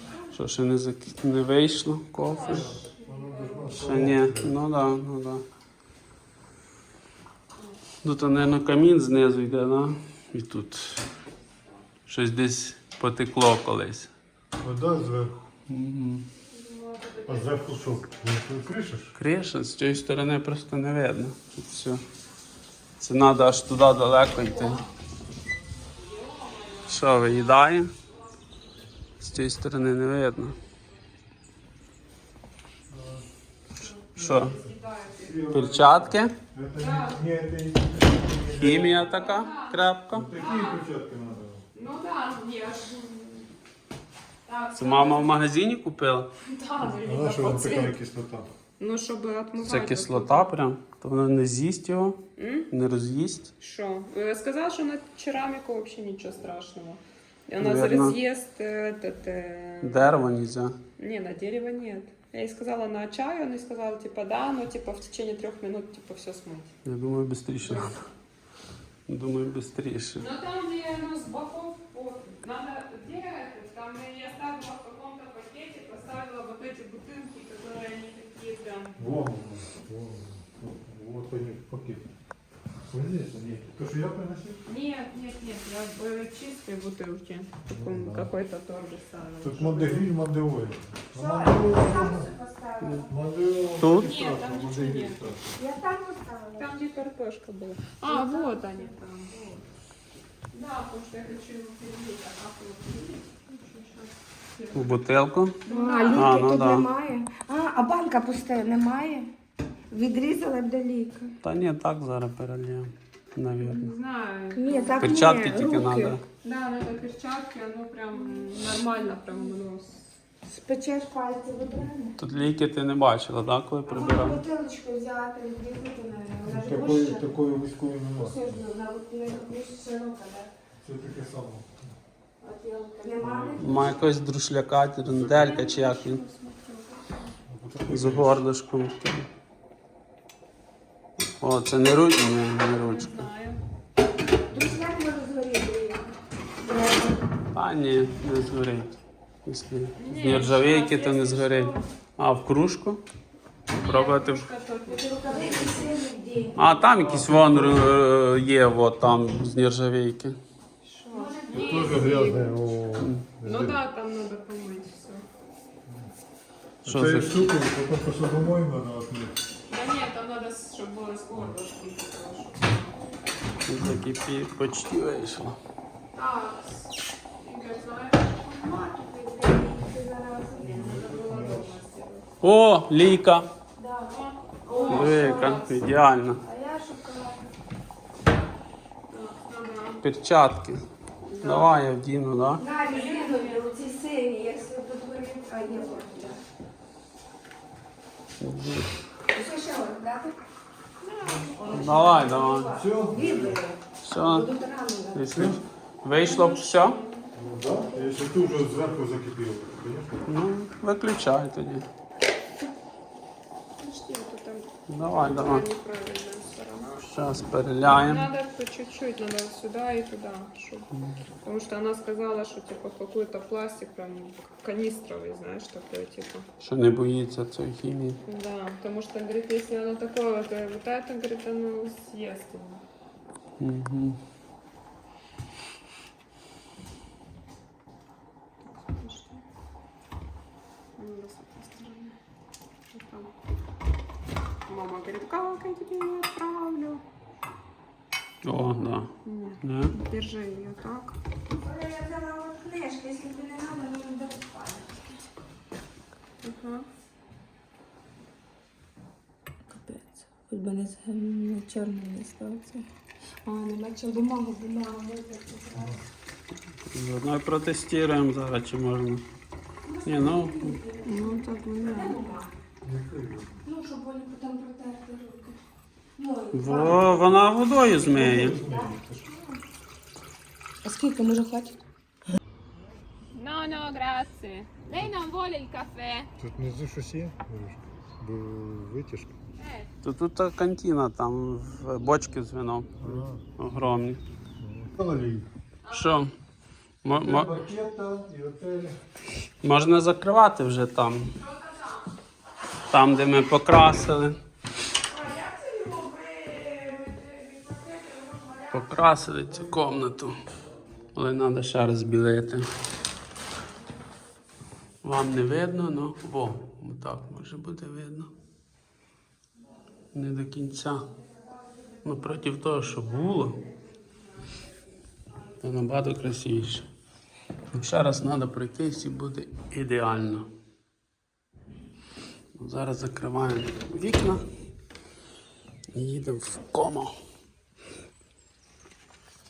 Що ще не, зак... не вийшло кофе? Ще ні. Ну да, ну да. Тут, мабуть, камін знизу йде, да? І тут щось десь потекло колись. Вода зверху. Угу. А зверху що? Ну, кришиш? Криша з цієї сторони просто не видно. Тут все. Це треба аж туди далеко йти. Що, виїдає? З цієї сторони не видно. Що? Перчатки. Хімія така крепка. Ну, ну так, є ж. Це мама в магазині купила? Так, ну, що така кислота? Ну, щоб отмивати. Це кислота прям, то вона не з'їсть його, не роз'їсть. Що? Сказала, що на чераміку взагалі нічого страшного. Вона зараз з'їсть... Е, дерево нельзя. Ні, на дерево нет. Я ей сказала на чай, вони сказали, типа, да, но типа, в течение трех минут типа, все смыть. Я думаю, быстрее. Думаю, быстрее. Но ну, там где ну, с боков вот, надо делать, там я оставила в каком-то пакете, поставила вот эти бутылки, которые они такие там. Во, во, вот они в пакете. Конечно, нет. То, что я приносил? Нет, нет, нет, я в е, чистой бутылке. Ну какой-то тоже самый. Тут Мандегриль, Мандеойл. Я там Мандеойл- Тут? Ні, там нічого Мандегриль Я там поставила. Там, где картошка была. А, вот они там. Да, потому что я хочу его перелить, а как его перелить? В бутилку. А, люки А, ну тут да. немає. А, а банка пусте немає. Відрізала б до ліка. Та ні, так зараз перельємо, навірно. Не знаю. Ні, так Перчатки ні, тільки руки. треба. Да, надо перчатки, оно прям нормально прям оно с- Спечеш пальці вибрали. Тут ліки ти не бачила, так, коли А можна прибирав? бутилочку взяти, відрізати на вона ж Такої, вища. такої вузької нема. Все ж, на на більш широка, так. Це таке саме. От ялка. Нема? Має якогось друшляка, ренделька чи як він. З горлишком. О, це не ручка, не, не ручка. Знаю. Тут як може згоріти? А ні, не згорить. Якщо з то не згорить. А в кружку? Пробувати. А там якийсь вон е, є, от там з грязне. О, Ну да, там надо помыть все. Що Цією за потім посудомою треба отмити. Да треба, щоб обов'язково розкрити. Закипі почти вийшло. Так, я знаю, О, лійка. Лійка, ідеально. Перчатки. Давай я вдіну, да? Да, резинові, оці сині, якщо тут вирвіть, а є да? Давай, давай. Все? Вибери. Все. Будуть рано. Якщо вийшло б все, Ну, да. Якщо ти вже зверху закипіло, звісно. ну виключай тоді. Там Давай, давай. Сейчас переляем. Надо по чуть-чуть, надо сюда и туда. Чтобы... Потому что она сказала, что типа какой-то пластик прям канистровый, знаешь, такой типа. Что не боится этой химии. Да, потому что, говорит, если она такое, то вот это, говорит, оно съест его. Угу. Так, Мама говорит, как я тебе ее отправлю? О, да. Нет, Не? держи ее так. Я взяла книжки, тобі не треба, мені буде Ага. Капець. Хоч би не, з- не чорним не стався. А, нема чим бумагу, бумагу. Заодно і протестуємо зараз, чи можна. Ні, ну, Ну, так не Ну, щоб вони потім протерти руки. Ну, во, вона водою змиє. А скільки може хватить? No, no, grazie. Lei non vuole il caffè? Тут внизу щось є? Бо витяжка. Eh, То тут та кантина, там в- бочки з вином огромні. Налій. Що? І отель. можна закривати вже там. Там, де ми покрасили. Покрасили цю комнату. Але треба ще раз білити. Вам не видно, ну во, так може буде видно. Не до кінця. Ну, проти того, що було, то набагато красивіше. Ще раз треба пройтись і буде ідеально. Зараз закриваємо вікна і їдемо в комо.